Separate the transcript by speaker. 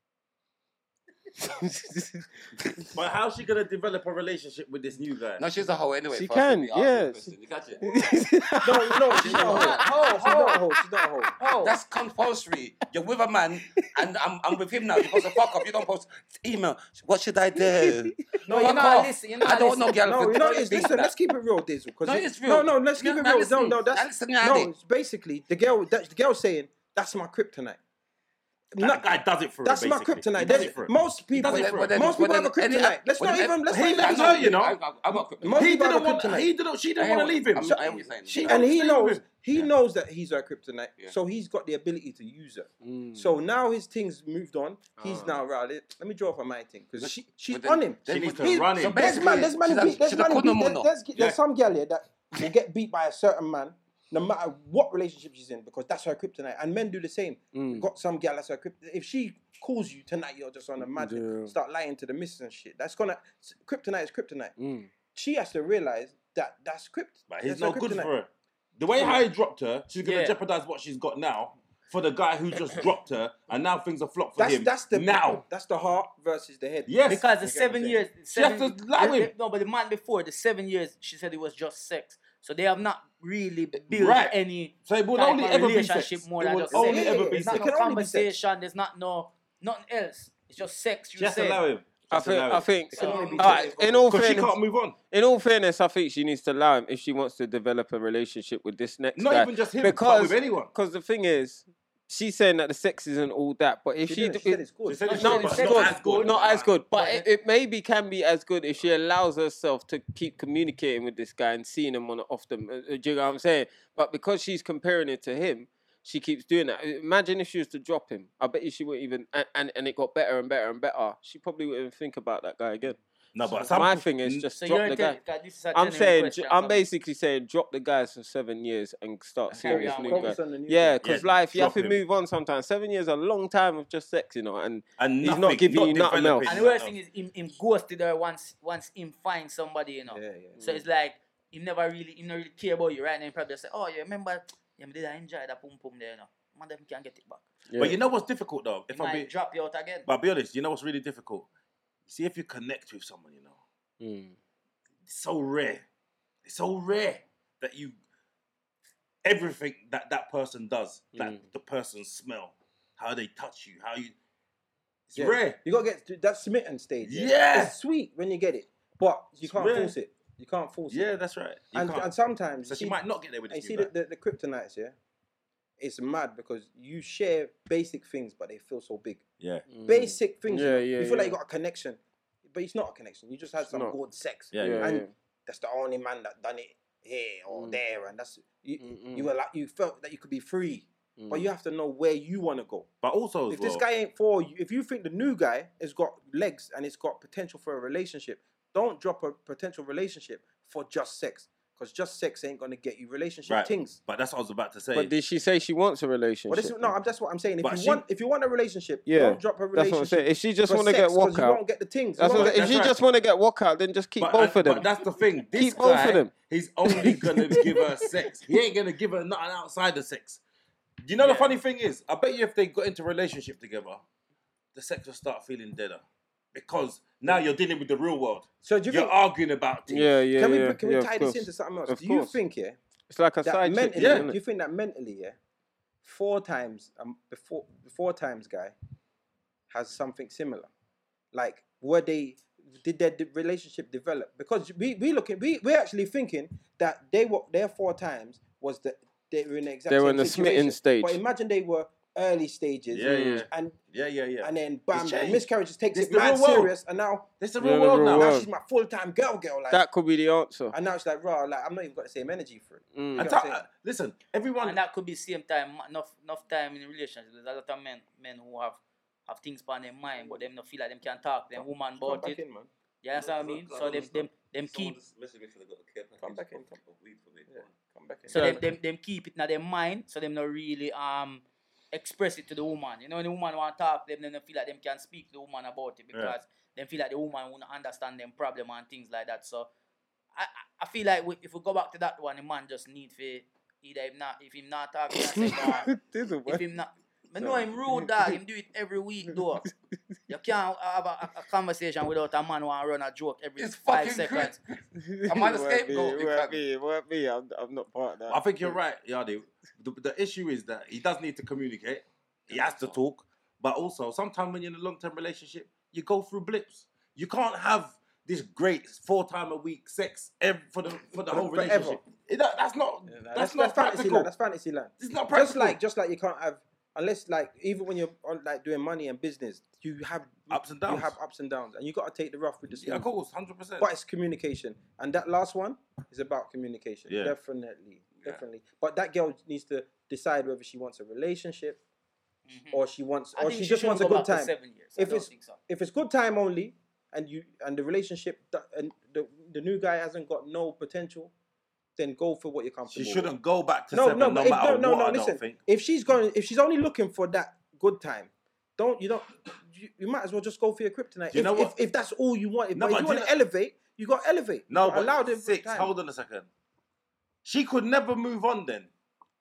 Speaker 1: them.
Speaker 2: But how's she gonna develop a relationship with this new guy?
Speaker 3: No, she's a hoe anyway.
Speaker 1: She
Speaker 3: first let
Speaker 1: can,
Speaker 3: me ask you a
Speaker 1: yes.
Speaker 3: question. You got it.
Speaker 4: No, no, she's not a
Speaker 5: Not
Speaker 4: hoe.
Speaker 5: ho,
Speaker 4: She's not a
Speaker 5: ho,
Speaker 4: hoe. She's not a hoe.
Speaker 5: ho.
Speaker 3: That's compulsory. You're with a man, and I'm, I'm with him now. You're supposed to fuck up. You don't post email. What should I do?
Speaker 5: No, you're
Speaker 3: Fuck
Speaker 5: not
Speaker 3: off.
Speaker 5: listening. You're
Speaker 3: I
Speaker 5: not
Speaker 3: don't know,
Speaker 5: listening.
Speaker 3: girl.
Speaker 4: No,
Speaker 3: if
Speaker 4: no,
Speaker 3: you
Speaker 4: it's,
Speaker 3: think
Speaker 4: listen,
Speaker 3: that.
Speaker 4: let's keep it real, Dizzle. 'cause
Speaker 3: No,
Speaker 4: it-
Speaker 3: it's real.
Speaker 4: No, no, let's
Speaker 3: No,
Speaker 4: keep it
Speaker 3: no,
Speaker 4: real.
Speaker 3: listen.
Speaker 4: no, no, that's
Speaker 3: No, listen,
Speaker 4: no.
Speaker 3: Yanni.
Speaker 4: It's basically the girl. That, the girl saying that's my kryptonite. No,
Speaker 2: That guy does it for
Speaker 4: that's
Speaker 2: her.
Speaker 4: my
Speaker 2: basically. He
Speaker 4: kryptonite.
Speaker 2: does
Speaker 4: There's-
Speaker 2: it for her.
Speaker 4: most people,
Speaker 3: But then- but then-
Speaker 4: most
Speaker 3: but
Speaker 4: people have a
Speaker 3: then any-
Speaker 4: kryptonite. Let's
Speaker 3: but
Speaker 4: not
Speaker 3: then-
Speaker 4: even let's
Speaker 2: he
Speaker 4: not even
Speaker 2: doesn't
Speaker 4: know,
Speaker 2: know, you know.
Speaker 3: I, I, I got kryptonite.
Speaker 4: Most
Speaker 2: He
Speaker 4: people have
Speaker 2: didn't
Speaker 4: a
Speaker 2: want. He
Speaker 4: kryptonite,
Speaker 2: didn't. She
Speaker 3: I
Speaker 2: didn't want to
Speaker 3: know-
Speaker 2: leave him.
Speaker 3: I'm-
Speaker 2: So-
Speaker 3: I know what you're saying.
Speaker 2: she
Speaker 4: and
Speaker 2: don't
Speaker 4: he
Speaker 2: stay
Speaker 4: knows
Speaker 2: with him.
Speaker 4: he knows that he's a kryptonite,
Speaker 3: Yeah.
Speaker 4: so he's got the ability to use her.
Speaker 2: Mm,
Speaker 4: So now his thing's moved on. He's
Speaker 2: Uh.
Speaker 4: now right. Let, let me draw for my thing because she she's
Speaker 3: But then-
Speaker 4: on him.
Speaker 3: then
Speaker 2: She needs
Speaker 3: we-
Speaker 2: to run him.
Speaker 4: There's man, there's man,
Speaker 3: She's
Speaker 4: who
Speaker 3: a-
Speaker 4: beat, there's
Speaker 3: she's a
Speaker 4: man, who beat, there's,
Speaker 3: Kunamono.
Speaker 4: there's, there's some girl here that will get beat by a certain man, no matter what relationship she's in, because that's her kryptonite. And men do the same.
Speaker 2: mm,
Speaker 4: Got some girl that's her kryptonite. If she calls you tonight, you're just on a mad
Speaker 1: Yeah.
Speaker 4: start lying to the missus and shit. That's gonna kryptonite is kryptonite.
Speaker 2: mm.
Speaker 4: She has to realize that that's krypt.
Speaker 2: But he's
Speaker 4: that's
Speaker 2: no
Speaker 4: her
Speaker 2: good for
Speaker 4: kryptonite.
Speaker 2: her. The way how he dropped her, she's gonna
Speaker 5: Yeah.
Speaker 2: jeopardize what she's got now for the guy who just dropped her, and now things are flopped for
Speaker 4: That's
Speaker 2: him.
Speaker 4: that's the
Speaker 2: now.
Speaker 4: That's the heart versus the head.
Speaker 2: Yes.
Speaker 5: Because the
Speaker 4: You get what I'm
Speaker 5: seven
Speaker 4: saying?
Speaker 5: years, seven,
Speaker 2: has to lie
Speaker 5: the-
Speaker 2: with him.
Speaker 5: no, but the man before the seven years, she said it was just sex. So they have not really built
Speaker 2: Right.
Speaker 5: any
Speaker 2: so it will
Speaker 5: type
Speaker 2: only
Speaker 5: of
Speaker 2: ever be
Speaker 5: relationship
Speaker 2: sex.
Speaker 5: more
Speaker 2: it
Speaker 5: than
Speaker 2: will
Speaker 5: just
Speaker 2: only
Speaker 5: sex.
Speaker 2: ever be
Speaker 5: There's
Speaker 4: It
Speaker 5: not
Speaker 2: sex.
Speaker 5: no
Speaker 4: can only be sex.
Speaker 5: conversation. There's not no nothing else. It's just sex. You
Speaker 2: Just
Speaker 5: say.
Speaker 2: allow him.
Speaker 1: I
Speaker 2: Just
Speaker 1: think.
Speaker 2: allow
Speaker 1: I
Speaker 2: him.
Speaker 1: think.
Speaker 5: can only be
Speaker 1: all right,
Speaker 4: two.
Speaker 1: in all
Speaker 2: Because she
Speaker 1: fairness,
Speaker 2: can't move on.
Speaker 1: in all fairness, I think she needs to allow him if she wants to develop a relationship with this next
Speaker 2: Not
Speaker 1: guy.
Speaker 2: even just him, but
Speaker 1: because
Speaker 2: with anyone.
Speaker 1: Because the thing is, she's saying that the sex isn't all that, but if
Speaker 4: She,
Speaker 1: she,
Speaker 4: didn't.
Speaker 1: d-
Speaker 4: she said it's good.
Speaker 2: She said
Speaker 5: No,
Speaker 2: it's
Speaker 5: she
Speaker 1: no,
Speaker 2: not,
Speaker 5: said
Speaker 2: but
Speaker 1: it's
Speaker 5: it's
Speaker 2: not as good.
Speaker 1: not as good, but
Speaker 5: But
Speaker 1: it, it maybe can be as good if she allows herself to keep communicating with this guy and seeing him on and off them. Uh, uh, do you know what I'm saying? But because she's comparing it to him, she keeps doing that. I- Imagine if she was to drop him. I bet you she wouldn't even. And, and, and it got better and better and better. She probably wouldn't even think about that guy again.
Speaker 2: No, but
Speaker 1: So
Speaker 2: some
Speaker 1: my thing is just
Speaker 5: So
Speaker 1: drop
Speaker 5: you're
Speaker 1: the
Speaker 5: telling
Speaker 1: guy.
Speaker 5: God, this is a
Speaker 1: I'm
Speaker 5: genuine
Speaker 1: saying,
Speaker 5: question,
Speaker 1: I'm
Speaker 5: so-
Speaker 1: basically saying, drop the guys for seven years and start seeing
Speaker 5: Carry
Speaker 1: this
Speaker 5: on,
Speaker 1: new guy.
Speaker 4: Focus on the new
Speaker 1: Yeah,
Speaker 4: thing.
Speaker 1: because
Speaker 2: Yeah,
Speaker 1: life, you have
Speaker 2: drop
Speaker 1: to
Speaker 2: him.
Speaker 1: move on sometimes. Seven years is a long time of just sex, you know, and
Speaker 2: and
Speaker 1: He's not
Speaker 2: nothing,
Speaker 1: giving you nothing
Speaker 2: developing.
Speaker 1: else.
Speaker 5: And the worst thing is him, him ghosted her once once him find somebody, you know.
Speaker 4: Yeah, yeah.
Speaker 5: So it's like he never really he not really care about you, right? And he probably say, Oh, you remember yeah, me did I enjoy that pum pum there, you know. Man them can't get it back.
Speaker 2: But you know what's difficult though?
Speaker 5: If
Speaker 2: If
Speaker 5: might
Speaker 2: I'm being,
Speaker 5: drop you out again.
Speaker 2: but I'll be honest, you know what's really difficult? See if you connect with someone, you know.
Speaker 1: Mm,
Speaker 2: It's so rare. It's so rare that you everything that that person does, that
Speaker 1: Mm.
Speaker 2: the person's smell, how they touch you, how you. It's
Speaker 4: Yeah.
Speaker 2: rare.
Speaker 4: You gotta get to that smitten stage.
Speaker 2: Yeah.
Speaker 4: It's sweet when you get it, but you
Speaker 2: It's
Speaker 4: can't
Speaker 2: rare.
Speaker 4: force it. You can't force it.
Speaker 2: Yeah, that's right. You
Speaker 4: And,
Speaker 2: can't.
Speaker 4: and sometimes
Speaker 2: so she
Speaker 4: see-
Speaker 2: might not get there with
Speaker 4: And you
Speaker 2: this.
Speaker 4: see
Speaker 2: new
Speaker 4: the,
Speaker 2: guy.
Speaker 4: the, the kryptonites, yeah? It's mad because you share basic things, but they feel so big.
Speaker 2: Yeah.
Speaker 1: mm.
Speaker 4: Basic things.
Speaker 1: Yeah,
Speaker 4: you, know,
Speaker 1: yeah,
Speaker 4: you feel like you
Speaker 1: yeah.
Speaker 4: got a connection, but it's not a connection. You just had some
Speaker 1: not.
Speaker 4: good sex.
Speaker 2: Yeah,
Speaker 1: yeah,
Speaker 4: And
Speaker 1: yeah.
Speaker 4: that's the only man that done it here or
Speaker 1: Mm.
Speaker 4: there. And that's, you,
Speaker 1: Mm,
Speaker 4: you were like, you felt that you could be free, but you have to know where you want to go.
Speaker 2: But also, as
Speaker 4: If this
Speaker 2: well-
Speaker 4: guy ain't for you, if you think the new guy has got legs and it's got potential for a relationship, don't drop a potential relationship for just sex. Because just sex ain't gonna get you relationship
Speaker 2: Right.
Speaker 4: things.
Speaker 2: But that's what I was about to say.
Speaker 1: But did she say she wants a relationship?
Speaker 4: But this is no, I'm, that's what I'm saying. If
Speaker 2: But
Speaker 4: you
Speaker 2: she-
Speaker 4: want, if you want a relationship,
Speaker 1: Yeah,
Speaker 4: don't drop a
Speaker 1: That's
Speaker 4: relationship.
Speaker 1: what I'm saying. If she just
Speaker 4: for
Speaker 1: want to get
Speaker 4: sex, 'cause you
Speaker 1: walkout,
Speaker 4: won't get the things.
Speaker 1: that's
Speaker 4: you
Speaker 1: what
Speaker 4: won't get
Speaker 1: I'm saying. if
Speaker 2: that's
Speaker 1: she
Speaker 2: right.
Speaker 1: just want to get walkout, then just keep
Speaker 2: But-
Speaker 4: uh,
Speaker 1: both of
Speaker 2: but
Speaker 1: them.
Speaker 2: that's the thing. This
Speaker 1: Keep both
Speaker 2: guy,
Speaker 1: of them.
Speaker 2: He's only gonna give her sex. He ain't gonna give her nothing outside of sex. You know the
Speaker 3: Yeah.
Speaker 2: funny thing is, I bet you if they got into a relationship together, the sex will start feeling deader. Because now you're dealing with the real world.
Speaker 4: so do you
Speaker 2: You're
Speaker 4: think?
Speaker 2: arguing about things.
Speaker 1: yeah, yeah,
Speaker 4: can we
Speaker 1: yeah.
Speaker 4: can we
Speaker 1: yeah, of
Speaker 4: tie this
Speaker 1: course.
Speaker 4: into something else?
Speaker 1: Of
Speaker 4: do you
Speaker 1: course.
Speaker 4: think yeah
Speaker 1: It's like a
Speaker 4: that
Speaker 1: side chick,
Speaker 4: mentally?
Speaker 1: yeah.
Speaker 4: Do you think that mentally yeah, four times um before four times guy has something similar? Like were they? Did their de- relationship develop? Because we we looking we we're actually thinking that they were their four times was that they were in the exact
Speaker 1: They were
Speaker 4: same
Speaker 1: in the smitten
Speaker 4: situation. But
Speaker 1: stage.
Speaker 4: imagine they were early stages.
Speaker 2: Yeah, yeah.
Speaker 4: And
Speaker 2: Yeah, yeah, yeah.
Speaker 4: and then bam,
Speaker 2: It's changed.
Speaker 4: miscarriages takes
Speaker 2: This
Speaker 4: it
Speaker 2: the
Speaker 4: mad
Speaker 2: real world.
Speaker 4: serious, and now
Speaker 2: This is the
Speaker 1: Yeah,
Speaker 2: real
Speaker 1: the
Speaker 2: world
Speaker 1: real
Speaker 2: now.
Speaker 4: now
Speaker 1: world.
Speaker 4: she's my full time girl, girl. Like,
Speaker 1: That could be the answer.
Speaker 4: and now she's like, bro, like I'm not even got the same energy for it.
Speaker 1: Mm.
Speaker 2: And
Speaker 4: You know
Speaker 2: ta-
Speaker 4: what I'm saying?
Speaker 2: listen, everyone.
Speaker 5: And that could be same time, ma- enough, enough time in relationship. There's a lot of men, men who have, have things upon their mind, but them not feel like them can talk to them woman
Speaker 4: Come
Speaker 5: about
Speaker 4: back
Speaker 5: it.
Speaker 4: in, man.
Speaker 5: You understand what I mean? So them, them, them keep,
Speaker 4: Come back in. Come back in.
Speaker 5: so them, them, them keep it in their mind, so them not really um express it to the woman. You know, when the woman want to talk, them them not feel like them can speak to the woman about it because them feel like the woman won't understand them problem and things like that. So I, I- I feel like we, if we go back to that one, the man just need for either if not if him not talking,
Speaker 1: Dizzle,
Speaker 5: if
Speaker 1: man.
Speaker 5: him not. I know him rude dog, him do it every week though. You can't have a, a- a conversation without a man want run a joke every
Speaker 3: It's
Speaker 5: five
Speaker 3: fucking crazy.
Speaker 5: seconds.
Speaker 3: I'm on the
Speaker 1: It weren't me,
Speaker 3: scapegoat,
Speaker 1: It weren't
Speaker 3: because-
Speaker 1: me. It weren't me. I'm I'm not part of that.
Speaker 2: I think you're right, Yadi. The, the issue is that he does need to communicate. He has to talk, but also sometimes when you're in a long-term relationship, you go through blips. You can't have this great four-time-a-week sex ev- for the for the whole
Speaker 4: forever.
Speaker 2: relationship. It- that- that's not
Speaker 4: Yeah, nah,
Speaker 2: that's, not
Speaker 4: fantasy
Speaker 2: practical.
Speaker 4: land. That's fantasy land.
Speaker 2: it's not
Speaker 4: Just
Speaker 2: practical.
Speaker 4: like just like you can't have unless like even when you're on like doing money and business, you have
Speaker 2: Ups and
Speaker 4: You
Speaker 2: downs.
Speaker 4: have ups and downs, and you gotta take the rough with the smooth.
Speaker 2: yeah, of course, hundred percent.
Speaker 4: but it's communication, and that last one is about communication.
Speaker 2: Yeah.
Speaker 4: Definitely,
Speaker 2: Yeah.
Speaker 4: definitely. But that girl needs to decide whether she wants a relationship or she wants,
Speaker 5: I
Speaker 4: or
Speaker 5: think
Speaker 4: she just
Speaker 5: shouldn't
Speaker 4: wants a
Speaker 5: go
Speaker 4: good
Speaker 5: back to
Speaker 4: time.
Speaker 5: Seven years.
Speaker 4: If
Speaker 5: I don't
Speaker 4: it's-
Speaker 5: think so.
Speaker 4: if it's good time only and you and the relationship that, and the, the new guy hasn't got no potential then go for what you're
Speaker 2: She
Speaker 4: comfortable
Speaker 2: shouldn't go back to
Speaker 4: with. no
Speaker 2: seven
Speaker 4: no
Speaker 2: no,
Speaker 4: but if,
Speaker 2: matter
Speaker 4: no no
Speaker 2: what.
Speaker 4: no
Speaker 2: I
Speaker 4: listen
Speaker 2: don't think.
Speaker 4: if she's going if she's only looking for that good time don't you don't you, you might as well just go for your kryptonite
Speaker 2: You
Speaker 4: if,
Speaker 2: know
Speaker 4: if,
Speaker 2: what?
Speaker 4: if that's all you want if,
Speaker 2: No,
Speaker 4: but if you
Speaker 2: but do you
Speaker 4: want to
Speaker 2: know-
Speaker 4: elevate you got to elevate
Speaker 2: No,
Speaker 4: You gotta
Speaker 2: but
Speaker 4: allow them
Speaker 2: six.
Speaker 4: time.
Speaker 2: Hold on a second. She could never move on. Then,